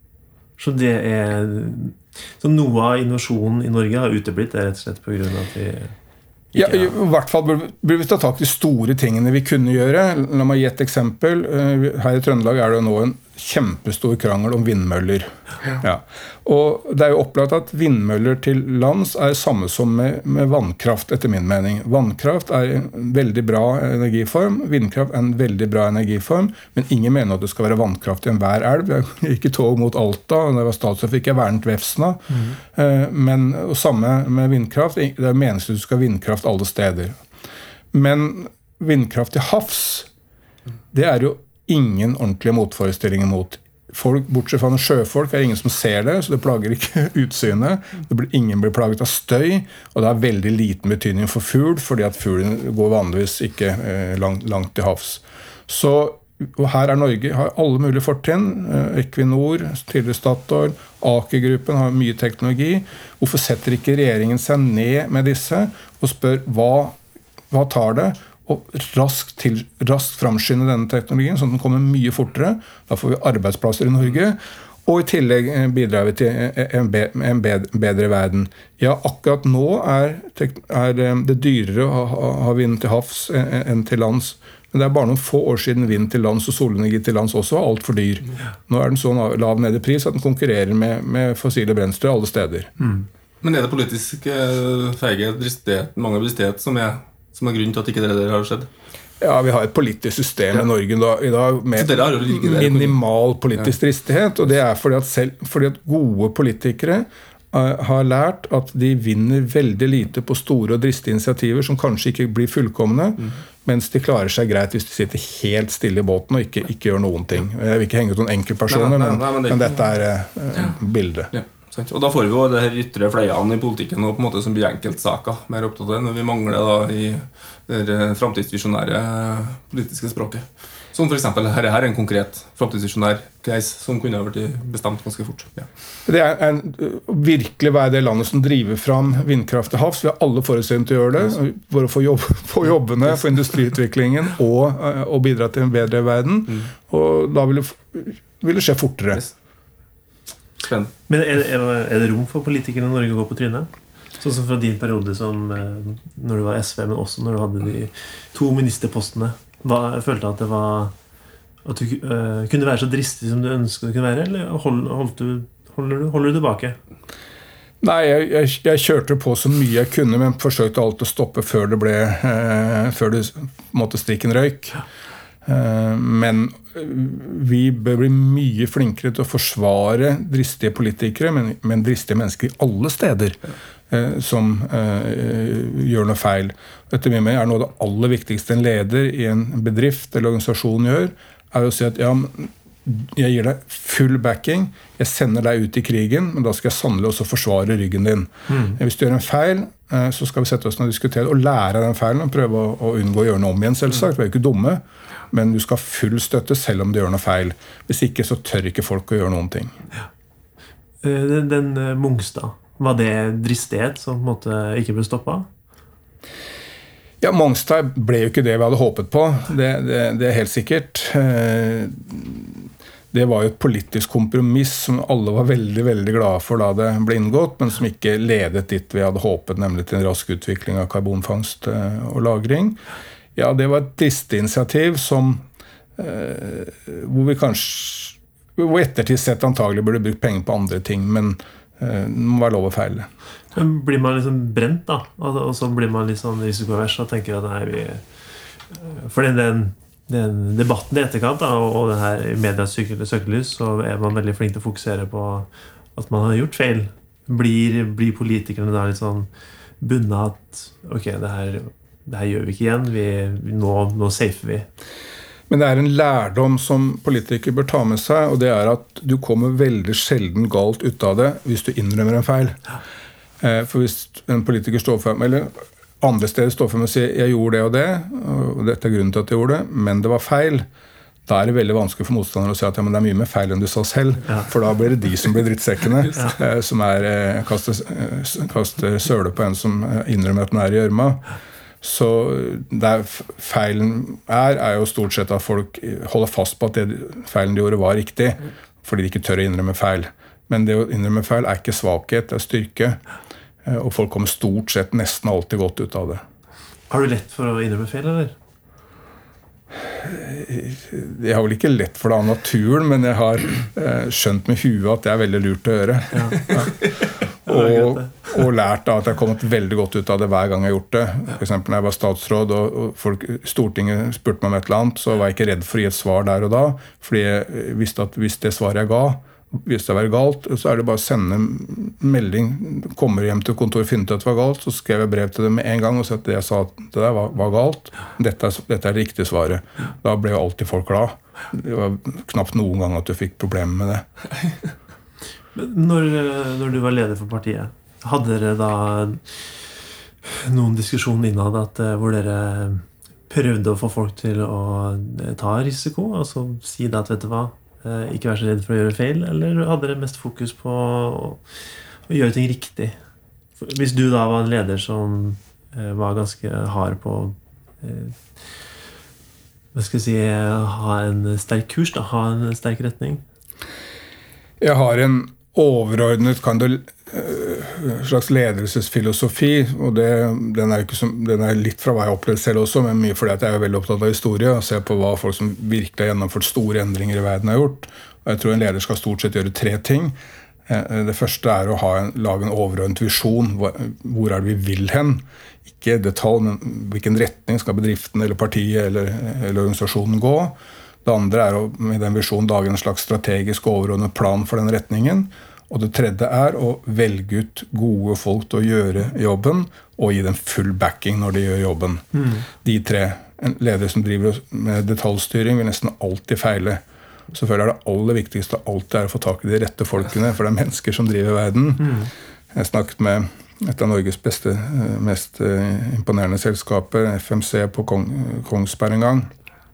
Så det er Så noe av innovasjonen i Norge har uteblitt? Det er rett og slett pga. at vi ja, I hvert fall burde vi ta tak i de store tingene vi kunne gjøre. La meg gi et eksempel. Eh, her i Trøndelag er det nå en kjempestor krangel om vindmøller. Ja. Og det er jo opplagt at vindmøller til lands er samme som med, med, vannkraft, etter min mening. Vannkraft er en veldig bra energiform. Vindkraft er en veldig bra energiform. Men ingen mener at det skal være vannkraft i enhver elv. Jeg gikk i tog mot Alta, og da jeg var statsråd, fikk jeg vernet Vefsna. Mm. Men og samme med vindkraft. Det er meningsløst at du skal ha vindkraft alle steder. Men vindkraft til havs, det er jo ingen ordentlige motforestillinger mot. Folk, Bortsett fra sjøfolk er ingen som ser det, så det plager ikke utsynet. Blir, ingen blir plaget av støy, og det har veldig liten betydning for fugl, fordi at fuglen går vanligvis ikke eh, langt, langt, til havs. Så her er Norge har alle mulige fortrinn. Eh, Equinor, tidligere Statoil, Aker-gruppen har mye teknologi. Hvorfor setter ikke regjeringen seg ned med disse og spør hva, hva tar det? Og raskt, til, raskt framskynde denne teknologien, sånn at den kommer mye fortere. Da får vi arbeidsplasser i Norge. Og i tillegg eh, bidrar vi til eh, en, bedre verden. Ja, akkurat nå er, eh, det dyrere å ha vind til havs enn til lands. Men det er bare noen få år siden vind til lands og solenergi til lands også var altfor dyr. Nå er den så lav nede i pris at den konkurrerer med, fossile brensler alle steder. Mm. Men er det politisk feige dristighet, mange dristighet som er som er grunnen til at ikke det der har skjedd? Ja, Vi har et politisk system ja. i Norge i dag med minimal politisk dristighet. Og det er fordi at, selv, fordi at gode politikere uh, har lært at de vinner veldig lite på store og dristige initiativer som kanskje ikke blir fullkomne, mm. mens de klarer seg greit hvis de sitter helt stille i båten og ikke, ikke gjør noen ting. Jeg vil ikke henge ut noen enkeltpersoner, men, men, men, dette er uh, bildet. Ja. Og da får vi jo det her ytre fleiene i politikken og på en måte som blir enkeltsaker mer opptatt av det, når vi mangler da i det framtidsvisjonære politiske språket. Som f.eks. her er en konkret framtidsvisjonær case som kunne ha blitt bestemt ganske fort. Ja. Det er en, virkelig være det landet som driver fram vindkraft til havs. Vi har alle forutsetninger til å gjøre det. For å få, jobb, få jobbene, få industriutviklingen og, og, bidra til en bedre verden. Mm. Og da vil det, vil det skje fortere. Yes. Spennende. Men er, er, det rom for politikere i Norge å gå på trynet? Sånn som fra din periode som eh, når du var SV, men også når du hadde de to ministerpostene. Hva, følte at det var At du uh, kunne være så dristig som du ønsket du kunne være, eller hold, holdt du, holder, du, holder du tilbake? Nei, jeg, jeg, jeg, kjørte på så mye jeg kunne, men forsøkte alt å stoppe før det ble eh, Før det måtte strikken røyk. Eh, men vi bør bli mye flinkere til å forsvare dristige politikere, men, men dristige mennesker i alle steder, eh, som eh, gjør noe feil. Etter min mening er noe av det aller viktigste en leder i en bedrift eller organisasjon gjør, er å si at ja, jeg gir deg full backing, jeg sender deg ut i krigen, men da skal jeg sannelig også forsvare ryggen din. Mm. Hvis du gjør en feil, så skal vi sette oss ned og diskutere og lære av den feilen og prøve å, unngå å gjøre noe om igjen, selvsagt. Vi er jo ikke dumme men du skal ha full støtte selv om du gjør noe feil. Hvis ikke så tør ikke folk å gjøre noen ting. Ja. Eh, den, den eh, Mongstad, var det dristighet som på en måte ikke ble stoppa? Ja, Mongstad ble jo ikke det vi hadde håpet på. Det, det, det er helt sikkert. Eh, det var jo et politisk kompromiss som alle var veldig veldig glade for da det ble inngått, men som ikke ledet dit vi hadde håpet, nemlig til en rask utvikling av karbonfangst og -lagring. Ja, det var et dristig initiativ som eh, Hvor vi kanskje Hvor ettertid sett antagelig burde brukt penger på andre ting, men eh, det må være lov å feile. Blir man liksom brent, da? Og så blir man litt sånn risikovers og tenker at nei, vi eh, For den, den debatten i etterkant da, og det her medias søkelys, så er man veldig flink til å fokusere på at man har gjort feil. Blir, blir politikerne da litt sånn bundet at ok, det her det her gjør vi ikke igjen. Vi, nå, nå safer vi. Men det er en lærdom som politikere bør ta med seg, og det er at du kommer veldig sjelden galt ut av det hvis du innrømmer en feil. Eh, for hvis en politiker står for eller andre steder står for meg og sier 'jeg gjorde det og det', og dette er grunnen til at jeg gjorde det, men det var feil, da er det veldig vanskelig for motstandere å si at ja, men det er mye mer feil enn du sa selv. Ja. For da blir det de som blir drittsekkene, ja. Eh, som er, eh, kaster, kaster søle på en som innrømmer at den er i gjørma. Så der feilen er, er jo stort sett at folk holder fast på at det feilen de gjorde, var riktig. Fordi de ikke tør å innrømme feil. Men det å innrømme feil er ikke svakhet, det er styrke. Eh, og folk kommer stort sett nesten alltid godt ut av det. Har du lett for å innrømme feil, eller? Jeg har vel ikke lett for det av naturen, men jeg har eh, skjønt med huet at det er veldig lurt å gjøre. Ja. Ja. Og, og, lært da at jeg har kommet veldig godt ut av det hver gang jeg har gjort det. F.eks. når jeg var statsråd og folk, Stortinget spurte meg om et eller annet, så var jeg ikke redd for å gi et svar der og da. Fordi jeg visste at hvis det svaret jeg ga, hvis det var galt, så er det bare å sende melding. Kommer hjem til kontoret finner ut at det var galt, så skrev jeg brev til dem med en gang og sa at det jeg sa at det der var, var galt. Dette er, dette er, det riktige svaret. Da ble jo alltid folk glad. Det var knapt noen gang at du fikk problemer med det. Når, når, du var leder for partiet, hadde dere da noen diskusjon innad at, eh, hvor dere prøvde å få folk til å eh, ta risiko? Altså si det at vet du hva, ikke være så redd for å gjøre feil, eller hadde dere mest fokus på å, å gjøre ting riktig? Hvis du da var en leder som eh, var ganske hard på eh, Hva skal jeg si Ha en sterk kurs, da, ha en sterk retning? Jeg har en overordnet kan du, Eh, slags ledelsesfilosofi. og det, den, er som, den, er litt fra hva jeg har opplevd selv også, men mye fordi at jeg er veldig opptatt av historie og ser på hva folk som virkelig har gjennomført store endringer i verden, har gjort. Og jeg tror en leder skal stort sett gjøre tre ting. Eh, det første er å en, lage en overordnet visjon. Hvor er det vi vil hen? Ikke detalj, men hvilken retning skal bedriften eller partiet eller, eller organisasjonen gå? Det andre er å med den visjonen lage en slags strategisk overordnet plan for den retningen. Og det tredje er å velge ut gode folk til å gjøre jobben, og gi dem full backing når de gjør jobben. Mm. De tre. En leder som driver med detaljstyring, vil nesten alltid feile. Selvfølgelig er det aller viktigste alltid er å få tak i de rette folkene, for det er mennesker som driver verden. Mm. Jeg snakket med et av Norges beste, eh, mest eh, imponerende selskaper, FMC, på Kongsberg en gang.